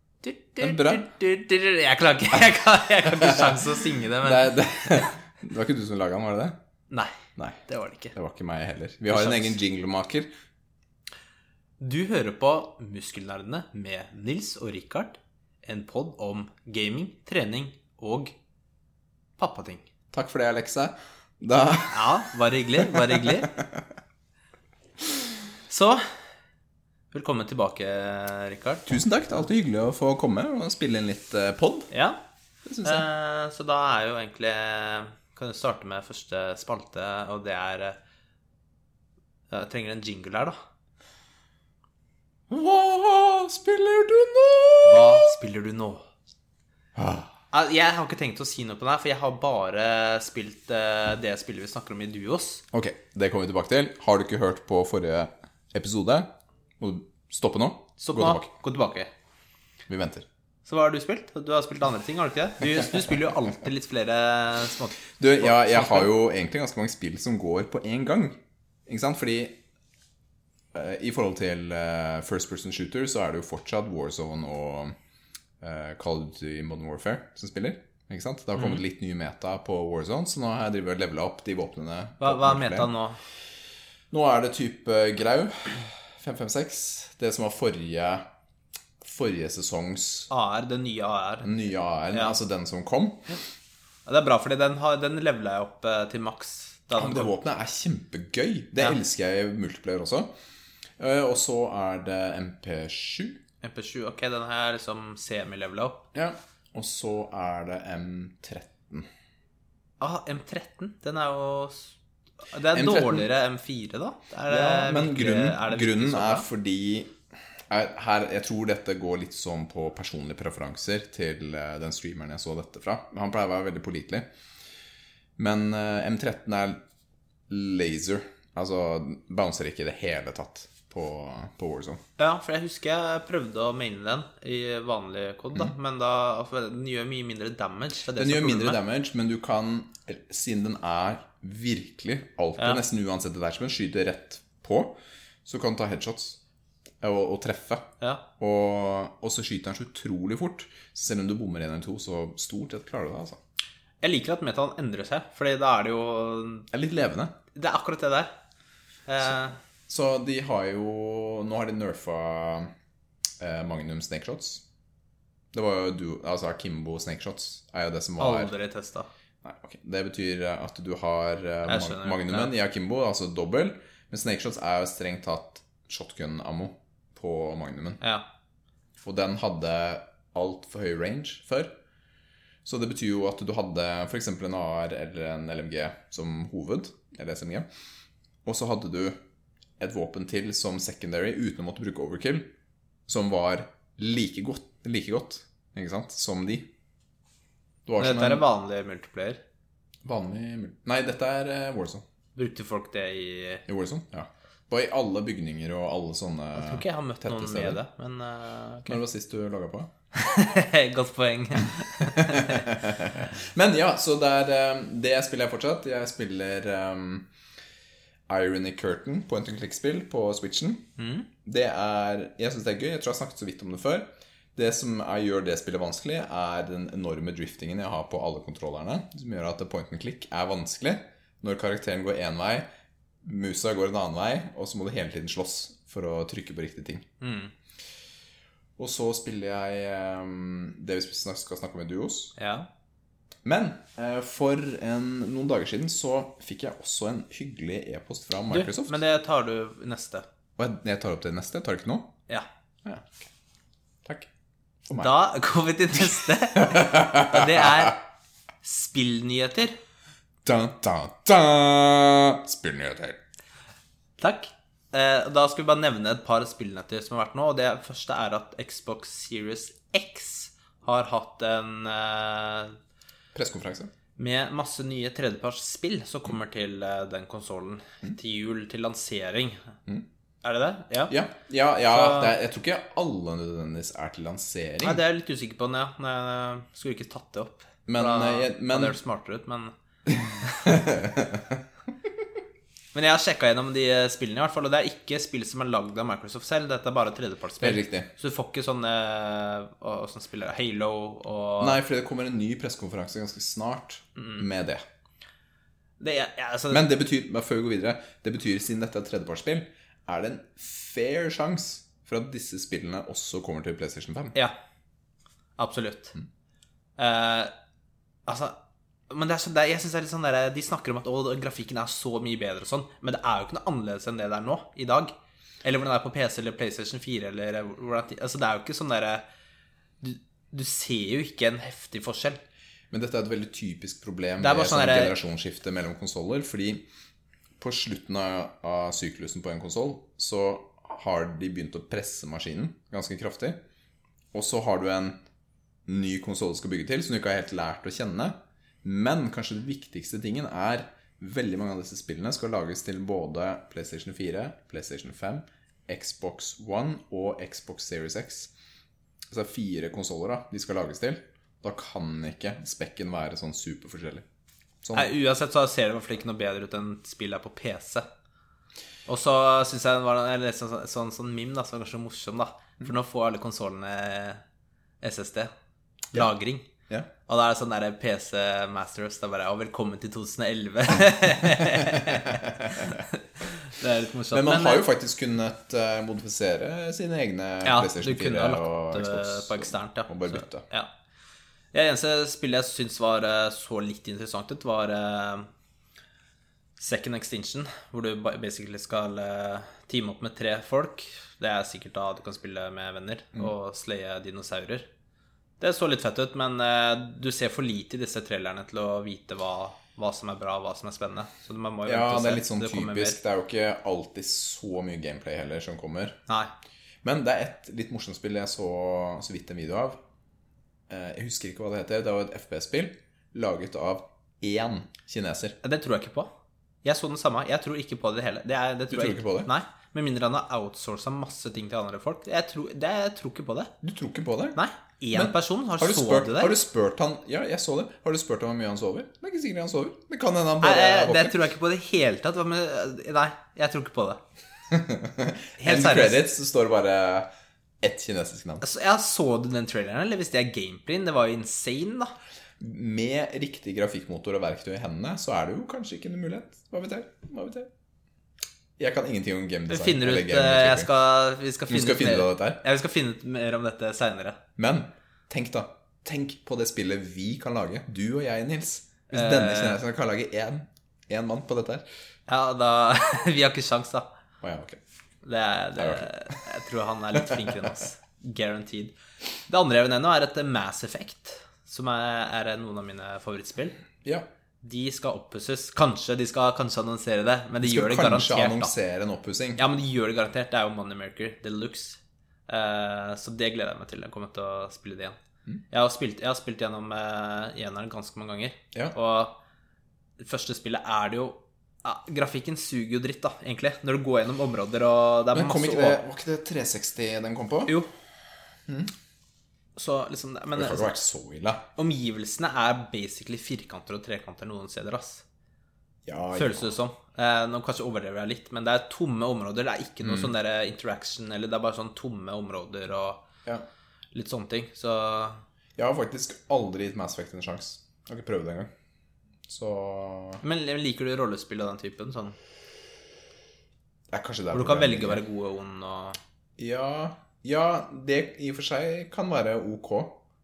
du, du, Den er bra. du, du, du, du. Jeg klager ikke. Jeg kan- jeg har ikke sjans til å synge det, men Det, er- det, det var ikke du som laga den, var det det? Nei, Nei, det var det ikke. det var ikke meg heller. Vi har en egen jinglemaker. Du hører på Muskelnerdene med Nils og Richard. En pod om gaming, trening og pappating. Takk for det, Alexa. Da Ja, bare hyggelig, bare hyggelig. Så Velkommen tilbake, Richard. Tusen takk. Det er alltid hyggelig å få komme og spille inn litt eh, pod. Ja, Det synes jeg. eh, så da er jo egentlig Kan du starte med første spalte, og det er eh, Jeg trenger en jingle her, da. Hva spiller du nå? Hva spiller du nå? Ah, Al- Jeg har ikke tenkt å si noe på den her, for jeg har bare spilt eh, det spillet vi snakker om i Duos. Ok, det kommer vi tilbake til. Har du ikke hørt på forrige episode, må du stoppe nå. Så Gå nå, tilbake. gå tilbake. Vi venter. Så hva har du spilt? Du har spilt andre ting, har du ikke det? Du, du spiller jo alltid litt flere eh, små... Du, jeg, jeg har jo egentlig ganske mange spill som går på én gang. Ikke sant? Fordi eh, i forhold til eh, first person shooter så er det jo fortsatt Warzone og eh, Call of Duty Modern Warfare som spiller. Ikke sant? Det har Mm. kommet litt ny meta på Warzone, så nå har jeg drevet og levela opp de våpnene. Hva, hva er våpnene. meta nå? Nå er det type grau. 556. Det som var forrige, forrige sesongs AR, den nye AR. nye AR, altså den som kom. Ja, det er bra, fordi den, har, den levela jeg opp eh, til maks. Da Ja, men den det kom. våpenet er kjempegøy. Det Ja. elsker jeg i multiplayer også. Eh, Og så er det MP7. MP7, ok, den har jeg liksom semi-levela opp. Ja. Og så er det M13. Ah, M13, den er jo s- Det er M13. dårligere M4, da? Er det Ja, men virkelig- er grunnen er, det virkelig sånn, grunnen så bra? er fordi er- her, Jeg tror dette går litt sånn på personlige preferanser til eh, den streameren jeg så dette fra. Han pleier å være veldig pålitelig. Men eh, M13 er laser. Altså bouncer ikke i det hele tatt på, på Warzone. Ja, for jeg husker jeg prøvde å maine den i vanlig kod, da, men da for den gjør mye mindre damage. Det er det Mm. Den som er gjør problemet. mindre damage, men du kan, siden den er virkelig alltid, Ja. nesten uansett attachment, skyte rett på, så kan du ta headshots og, og treffe. Ja. Og, og så skyter den så utrolig fort. Så selv om du bommer én eller to, så stort sett klarer du det. altså. Jeg liker at metaen endrer seg, Fordi da er det jo Det er litt levende. Det er akkurat det der. Eh, Så de har jo Nå har de nerfa eh, Magnum snakeshots. Det var jo du, altså Akimbo snakeshots er jo det som var aldri testa. Nei, ok. Det betyr eh, at du har eh, Jeg mag- skjønner. magnumen i akimbo, altså dobbel. Men snakeshots er jo strengt tatt shotgun-ammo på magnumen. Ja. Og den hadde altfor høy range før. Så det betyr jo at du hadde f.eks. en AR eller en LMG som hoved, eller SMG. Og så hadde du et våpen til som secondary uten å måtte bruke overkill, som var like godt, like godt ikke sant, som de. Det var Men som Dette en- er en vanlig multiplayer. Vanlig mul- Nei, dette er eh, Warzone. Brukte folk det i Jeg I Warzone, ja. På i alle bygninger og alle sånne tror ikke jeg har møtt Tette noen steder. med det, men eh, ok. Når det var sist du laga på? Godt poeng. Men ja, så det er eh, Det spiller jeg fortsatt. Jeg spiller um, Irony Curtain, point and click-spill, på Switchen. Det er Jeg syns det er gøy. Jeg tror jeg har snakket så vidt om det før. Det som er, gjør det spillet vanskelig, er den enorme driftingen jeg har på alle kontrollerne. Som gjør at point and click er vanskelig når karakteren går én vei, musa går en annen vei, og så må du hele tiden slåss for å trykke på riktige ting. Mm. Og så spiller jeg eh, det vi snak- skal snakke om i duos. Ja. Men eh, for en, noen dager siden så fikk jeg også en hyggelig e-post fra Du, Microsoft. men det tar du neste. Og jeg, jeg tar opp det neste. Tar du ikke noe? Ja. Ja, ok. Takk. For meg. Da går vi til neste. Og det er spillnyheter. Da, da, da. Spillnyheter. Takk. Eh, Da skal vi bare nevne et par spillnyheter som har vært nå. Og det første er at Xbox Series X har hatt en eh, Pressekonferanse. Med masse nye tredjepartsspill som kommer til eh, den konsollen til jul, til lansering. Er det det? Ja. Ja, ja, ja det er, jeg tror ikke alle nødvendigvis er til lansering. Nei, det er jeg litt usikker på, men ja. Nei, jeg skulle ikke tatt det opp. Men, da, eh, jeg- men- hadde jeg hørt smartere ut, men Men jeg har sjekka gjennom de eh, spillene, i hvert fall, og det er ikke spill som er lagd av Microsoft selv. Dette er bare Helt tredjepartsspill. riktig. Så du får ikke sånne og, og sånne spillere Halo og Nei, fordi det kommer en ny pressekonferanse ganske snart med det. det, er- ja, altså, Men det betyr, men før vi går videre, det betyr siden dette er tredjepartsspill, er det en fair sjanse for at disse spillene også kommer til PlayStation 5. Ja. Absolutt. Eh, altså men det er så, det, er- jeg synes det er litt sånn der, De snakker om at å, grafikken er så mye bedre og sånn, men det er jo ikke noe annerledes enn det det er nå, i dag. Eller hvordan det er på PC eller PlayStation 4 eller hvordan ti- Altså, det er jo ikke sånn derre du, du ser jo ikke en heftig forskjell. Men dette er et veldig typisk problem Det er ved bare sånn sånn der- generasjonsskifte mellom konsoller. Fordi på slutten av, av syklusen på en konsoll så har de begynt å presse maskinen ganske kraftig. Og så har du en ny konsoll du skal bygge til, som du ikke har helt lært å kjenne. Men kanskje den viktigste tingen er veldig mange av disse spillene skal lages til både PlayStation 4, PlayStation 5, Xbox One og Xbox Series X altså fire konsoller da, de skal lages til, da kan ikke spekken være sånn superforskjellig. Sånn. Nei, uansett så ser det i hvert fall ikke noe bedre ut enn spill er på PC. Og så syns jeg det var jeg leste en sånn, sånn, sånn meme da, som var kanskje morsom, da. For nå får alle konsollene SSD. Lagring. Ja. Og da er det sånn der PC Masters. Da bare Ja, velkommen til 2011. det er litt morsomt. Men man har jo faktisk kunnet eh, modifisere sine egne ja, PlayStation 4 du kunne ha og lagt det Xbox, på eksternt, ja. og bare Så- bytte. ja. Det eneste spillet jeg syns var eh, så litt interessant ut, var eh, Second Extinction, hvor du ba- basically skal eh, teame opp med tre folk. Det er sikkert da du kan spille med venner Mm. og sleie dinosaurer. Det så litt fett ut, men eh, du ser for lite i disse trailerne til å vite hva, hva som er bra, hva som er spennende. Så man må jo Ja, vente og det se er litt sånn til det kommer mer. typisk. Det er jo ikke alltid så mye gameplay heller som kommer. Nei. Men det er et litt morsomt spill jeg så så vidt en video av. Eh, Jeg husker ikke hva det heter. Det var et FPS-spill laget av én kineser. Det tror jeg ikke på. Jeg så den samme. Jeg tror ikke på det hele. Det er, det tror tror jeg ikke på det? Nei. Med mindre han har outsourca masse ting til andre folk. Jeg tror, det, jeg tror ikke på det. Du tror ikke på det? Nei. Én Men person har, Har du, så spurt, det der. har du spurt han Ja, jeg så det. Har du spurt ham hvor mye han sover? Det er ikke sikkert han sover. Det kan hende han Nei, eh, bare er det våken. tror jeg ikke på i det hele tatt. Hva med Nei, jeg tror ikke på det. Helt End seriøst. credits så står det bare ett kinesisk navn. Altså, ja, så du den traileren, eller hvis det er gameplayen? Det var jo insane, da. Med riktig grafikkmotor og verktøy i hendene, så er det jo kanskje ikke en mulighet. Hva vet jeg? Hva vet jeg? Jeg kan ingenting om game Vi design. finner ut eller eh, game jeg utvikling. skal, Vi skal Du finne, skal finne ut ut av mer, dette her. ja, vi skal finne ut mer om dette seinere. Men tenk, da. Tenk på det spillet vi kan lage. Du og jeg, Nils. Hvis denne Eh. kineseren kan lage én, én mann på dette her. Ja, da Vi har ikke sjans, da. Å ja, ok. Det, er- det, jeg tror han er litt flinkere enn oss. Guaranteed. Det andre jeg vil nevne, er et Mass Effect, som er, er noen av mine favorittspill. Ja. De skal oppusses. Kanskje de skal kanskje annonsere det, men de, Vi gjør skal det kanskje garantert. da. annonsere en oppussing. Ja, men de gjør det garantert. Det er jo Moneymaker Deluxe. Uh, så det gleder jeg meg til. Jeg kommer til å spille det igjen. Mm. Jeg, har spilt, jeg har spilt gjennom eh, eneren ganske mange ganger. Ja. Og det første spillet er det jo ja, Grafikken suger jo dritt, da, egentlig. Når du går gjennom områder og det er Men kom masse ikke det, var ikke det 360 den kom på? Jo. Så liksom det- Men Mm. Det har ikke vært så ille. omgivelsene er basically firkanter og trekanter noen steder, ass. Ja, Føles det som. Eh, nå kanskje overdrever jeg litt, men det er tomme områder. Det er ikke Mm. noe sånn der interaction, eller det er bare sånn tomme områder og ja. litt sånne ting. Så Jeg har faktisk aldri gitt Mass Effect en sjanse. Jeg har ikke prøvd det engang. Så Men liker du rollespill av den typen? Sånn det er kanskje der hvor du kan problemet velge å ligger. være god og ond og Ja, ja, det i og for seg kan være ok.